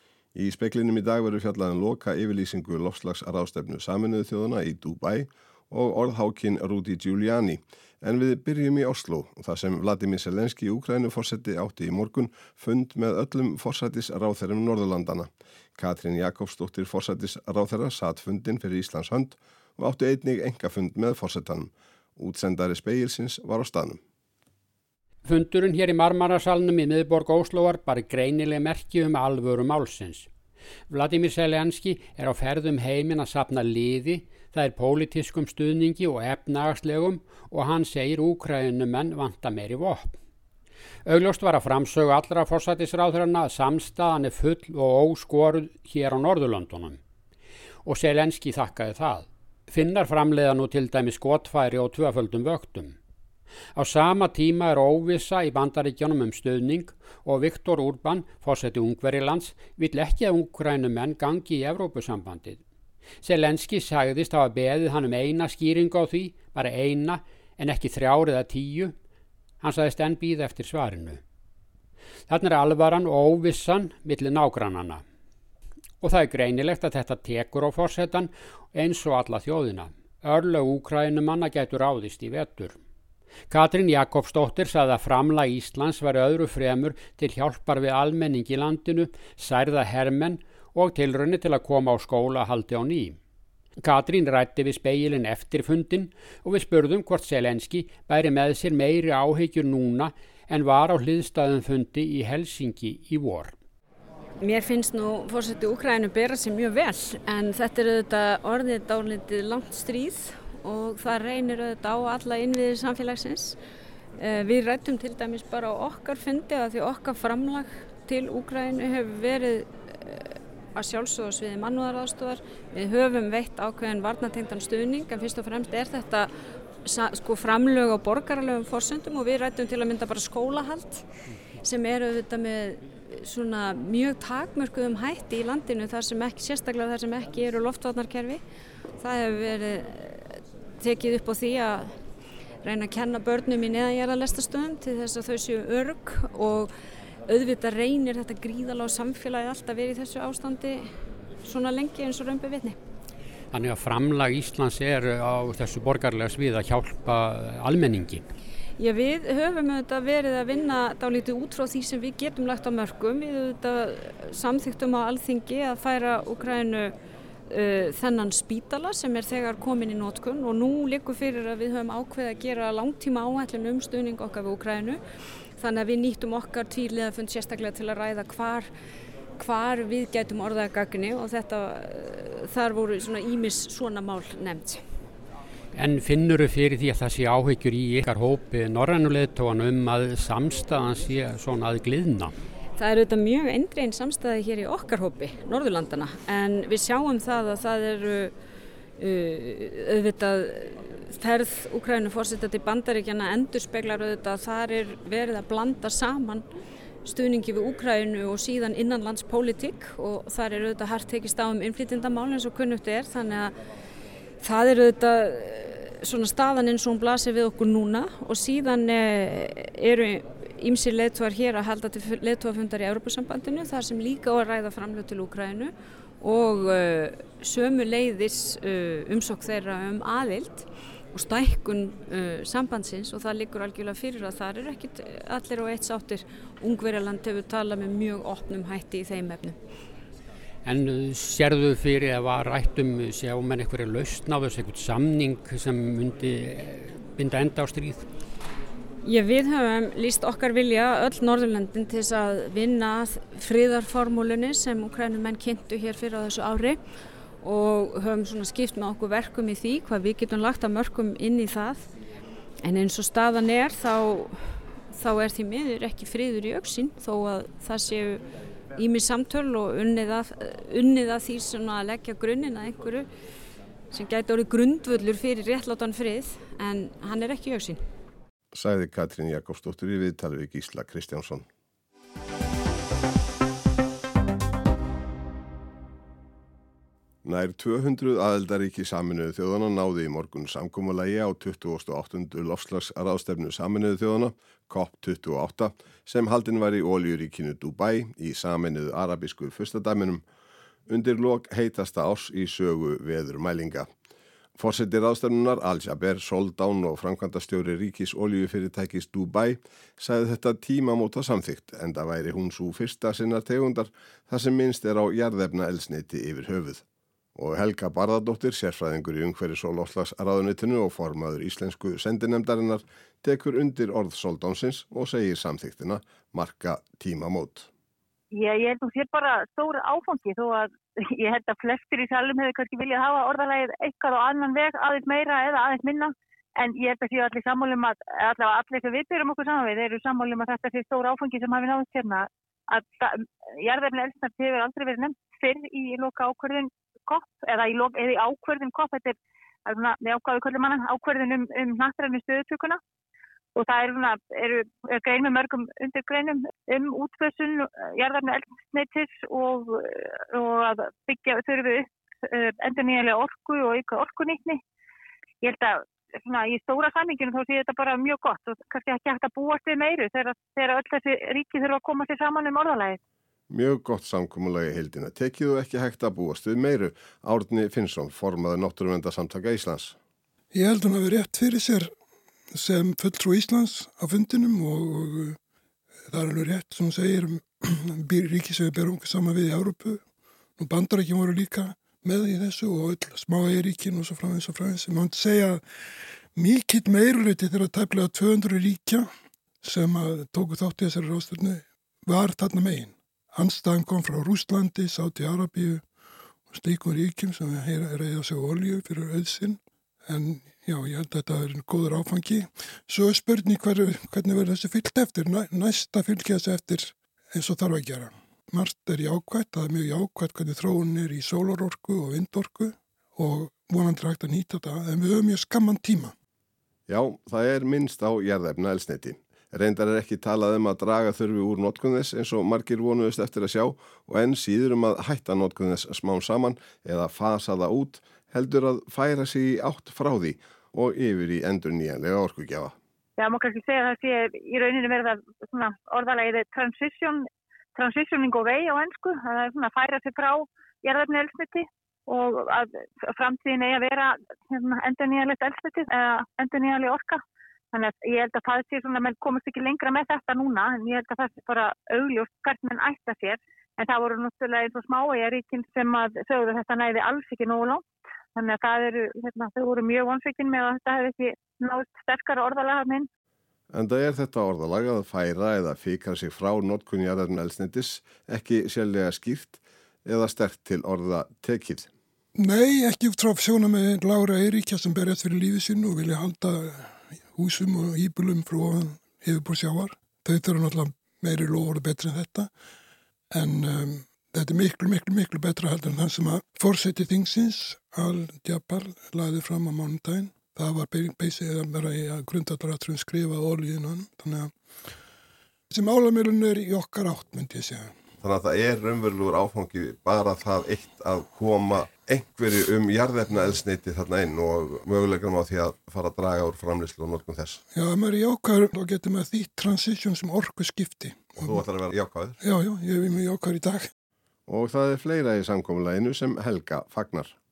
Í speiklinum í dag verður fjallaðin loka yfirlýsingu lofslagsrástefnu saminuðu þjóðuna í Dubai og orðhákin Rúdi Giuliani. En við byrjum í Oslo, þar sem Vladimir Selenski í Ukrænu fórseti átti í morgun fund með öllum fórsetisráþerum Norðurlandana. Katrín Jakobsdóttir fórsetisráþera satt fundin fyrir Íslands hönd og átti einnig enga fund með fórsetanum. Útsendari speilsins var á stanum. Fundurinn hér í Marmarasalnum í miðborg Óslóar bara greinileg merki um alvöru málsins. Vladimir Selenski er á ferðum heiminn að sapna liði, það er pólitískum stuðningi og efnagaslegum og hann segir úkræðunumenn vanta meiri vopn. Augljóst var að framsögu allra fórsættisráðurna að samstaðan er full og óskoruð hér á Norðurlöndunum. Og Selenski þakkaði það. Finnar framleiða nú til dæmi skotfæri og tvöföldum vöktum. Á sama tíma er óvisa í bandaríkjónum um stöðning og Viktor Urban, fórseti Ungverilands, vill ekki að ungrænumenn gangi í Evrópusambandið. Selenski sagðist hafa beðið hann um eina skýring á því, bara eina, en ekki þrjár eða tíu. Hann sagðist enn býð eftir svarinu. Þannig er alvaran og óvissan millir nágrannana. Og það er greinilegt að þetta tekur á fórsetan eins og alla þjóðina. Örlög úkrænumanna getur áðist í vetur. Katrín Jakobsdóttir saði að framla Íslands var öðru fremur til hjálpar við almenning í landinu, særða hermenn og tilrönni til að koma á skóla haldi á ný. Katrín rætti við speilin eftir fundin og við spurðum hvort Selenski bæri með sér meiri áhegjur núna en var á hliðstæðum fundi í Helsingi í vor. Mér finnst nú fórseti Úkrænu bera sér mjög vel en þetta er auðvitað orðið dálitið langt stríð og það reynir auðvitað á alla innviðir samfélagsins. Eh, við rættum til dæmis bara á okkar fundi að því okkar framlag til Úgrænu hefur verið eh, að sjálfsögast við mannúðaraðstofar. Við höfum veitt ákveðin varnatengtan stuðning en fyrst og fremst er þetta sko framlög á borgarlegum fórsöndum og við rættum til að mynda bara skólahald sem eru auðvitað með svona mjög takmörkuðum hætti í landinu þar sem ekki, sérstaklega þar sem ekki eru loftvarnarkerfi. Það hefur verið tekið upp á því að reyna að kenna börnum í neðanjara lestastöðum til þess að þau séu örg og auðvitað reynir þetta gríðalega á samfélagi alltaf verið í þessu ástandi svona lengi eins og raunbu vitni. Þannig að framlag Íslands er á þessu borgarlega svið að hjálpa almenningi. Já við höfum auðvitað verið að vinna dálítið út frá því sem við getum lagt á mörgum. Við auðvitað samþyktum á alþingi að færa Ukrænu uh, þennan spítala sem er þegar komin í nótkunn og nú likur fyrir að við höfum ákveð að gera langtíma áhællin um stuðning okkar við Ukrænu þannig að við nýttum okkar tvírliðafund sérstaklega til að ræða hvar, hvar við getum orðaða gagni og þetta, uh, þar voru svona ímis svona mál nefnt. En finnur þau fyrir því að það sé áhyggjur í ykkar hópi norrannulegtóan um að samstæðan sé svona að gliðna? Það er auðvitað mjög eindrein samstæði hér í okkar hópi, Norðurlandana, en við sjáum það að það eru uh, auðvitað ferð Ukrænu fórsettat í bandaríkjana endur speklar auðvitað að það er verið að blanda saman stuðningi við Ukrænu og síðan innanlandspólitík og það er auðvitað hægt tekist á um innflytjandamál eins og kunnugt er þannig að það er auðvitað svona staðan eins og hún blasir við okkur núna og síðan eh, eru Ímsir leittóar hér að halda til leittóafundar í Európa-sambandinu þar sem líka á að ræða framlöð til Úkrænu og uh, sömu leiðis uh, umsokk þeirra um aðild og stækkun uh, sambandsins og það liggur algjörlega fyrir að það er ekkit allir og eitt sáttir Ungverjaland hefur talað með mjög opnum hætti í þeim efnum. En uh, sérðu fyrir að var rættum sjá menn eitthvað lausn á þessu eitthvað samning sem myndi eh, binda enda á stríð? Já, við höfum líst okkar vilja öll Norðurlandin til þess að vinna fríðarformúlunni sem ukrænumenn kynntu hér fyrir á þessu ári og höfum svona skipt með okkur verkum í því hvað við getum lagt að mörgum inn í það. En eins og staðan er þá, þá er því miður ekki fríður í auksin þó að það séu ími samtöl og unnið að, unnið að því að leggja grunninn að einhverju sem gæti orðið grundvöllur fyrir réttlátan frið en hann er ekki í auksin sagði Katrín Jakobsdóttir í viðtali við Gísla Kristjánsson. Nær 200 aðeldaríki saminuðu þjóðana náði í morgun samkómulagi á 28. lofslagsraðstefnu saminuðu þjóðana, COP28, sem haldin var í óljuríkinu Dubai í saminuðu arabísku fyrstadæminum undir lok heitasta ás í sögu veður mælinga. Fórsettir aðstæðunar Al-Jaber, Soldán og framkvæmdastjóri ríkis oljufyrirtækis Dubai sagði þetta tímamóta samþygt en það væri hún svo fyrsta sinnar tegundar þar sem minnst er á jarðefna elsneiti yfir höfuð og Helga Barðardóttir, sérfræðingur í umhverjus og loslagsraðunitinu og formaður íslensku sendinemdarinnar, tekur undir orð Soldánsins og segir samþyktina marka tímamót. Já, ég held að það sé bara stóra áfangi þó að ég held að flestir í salum hefur kannski viljað hafa orðalægið eitthvað á annan veg, aðeins meira eða aðeins minna. En ég held að séu allir sammálum að allavega allir sem við byrjum okkur saman við eru sammálum að þetta sé stóra áfangi sem hafi náðist hérna. Að jarðefni elsnart hefur aldrei verið nefnt fyrr í loka ákvörðun kopp eða í, eða í ákverðum kopp, þetta er, svona, með ákvæðu kvöldum manna, ákverðin um, um náttúrænum stöðutökuna og það er, svona, eru, er grein með mörgum undirgreinum um útfössun, jarðarni eldsneitis og, og að byggja þurfu upp uh, endur nýjanlega orku og ykkar orkunýtni. Ég held að svona, í stóra saminginu þá sé þetta bara mjög gott og kannski ekki hægt að búast við meiru þegar, þegar öll þessi ríki þurfa að koma sér saman um orðalæðið. Mjög gott samkómulagi heildina. Tekið þú ekki hægt að búast við meiru? Árni Finnsson, formaði Náttúruvendasamtaka Íslands. Ég held hún að vera rétt fyrir sér sem fulltrú Íslands á fundinum og, og uh, það er alveg rétt sem hún segir ríki sem við berum saman við í Árupu. Nú bandarækjum voru líka með í þessu og öll smáægiríkin og svo framins og framins. Ég mátti segja mikill meirulöyti þegar tæplega 200 ríkja sem tóku þátt í þessari ráðstöfnu var þarna meginn. Anstæðan kom frá Rúslandi, Sáti Arabíu og slíkum ríkjum sem reyða sig olju fyrir auðsinn. En já, ég held að þetta er góður áfangi. Svo er spurning hver, hvernig verður þessi fyllt eftir. Næsta fylgja þessi eftir eins og þarf að gera. Marst er jákvæmt, það er mjög jákvæmt hvernig þróun er í sólarorku og vindorku og vonandi rægt að nýta þetta. En við höfum mjög skamman tíma. Já, það er minnst á jærðefna elsniti. Reyndar er ekki talað um að draga þurfi úr notkunnes eins og margir vonuðist eftir að sjá og enn síður um að hætta notkunnes smán saman eða fasa það út heldur að færa sig í átt frá því og yfir í endur nýjanlega orkugjafa. Já, maður kannski segja að það sé í rauninu verða orðalegið transition, transitioning away á ennsku, það er svona að færa sig frá jarðarni elsniti og að framtíðin eigi að vera hérna, endur nýjanlegt eða endur nýjanlega orka. Þannig að ég held að það sé svona, menn komast ekki lengra með þetta núna, en ég held að það sé bara augljóst hvert menn ætta sér. En það voru náttúrulega eins og smáægjaríkinn sem að sögðu þetta næði alls ekki nógu langt. Þannig að það eru, hérna, þau voru mjög vonsveikin með að þetta hefði ekki nátt sterkara orðalaga minn. En það er þetta orðalaga að færa eða fikra sig frá notkunjarðarinn elsnendis ekki sjálflega skýrt eða sterkt til orða tekið. Nei, ekki frá sjóna með Lára Eiríkja sem berjast fyrir lífið sinu og vilja halda húsum og íbulum frá yfirbúr sjávar. Þau þurfa náttúrulega meiri lofur betri en þetta en um, þetta er miklu, miklu, miklu betra heldur en það sem að fórseti þingsins Al-Jabbar laði fram á mánundaginn. Það var beisið að vera í að grundatratrun skrifað ólíðin hann. Þannig að þessi málamilun er í okkar átt, myndi ég segja. Þannig að það er raunverulegur áfangi bara það eitt að koma einhverju um jarðefna elsneiti þarna inn og mögulegan á því að fara að draga úr framleyslu og norgum þess. Já, maður er jákvæður þá getur maður því transition sem orgu skipti. Og þú ætlar að vera jákvæður? Já, já, ég er mjög jákvæður í dag. Og það er fleira í samkominleginu sem Helga fagnar.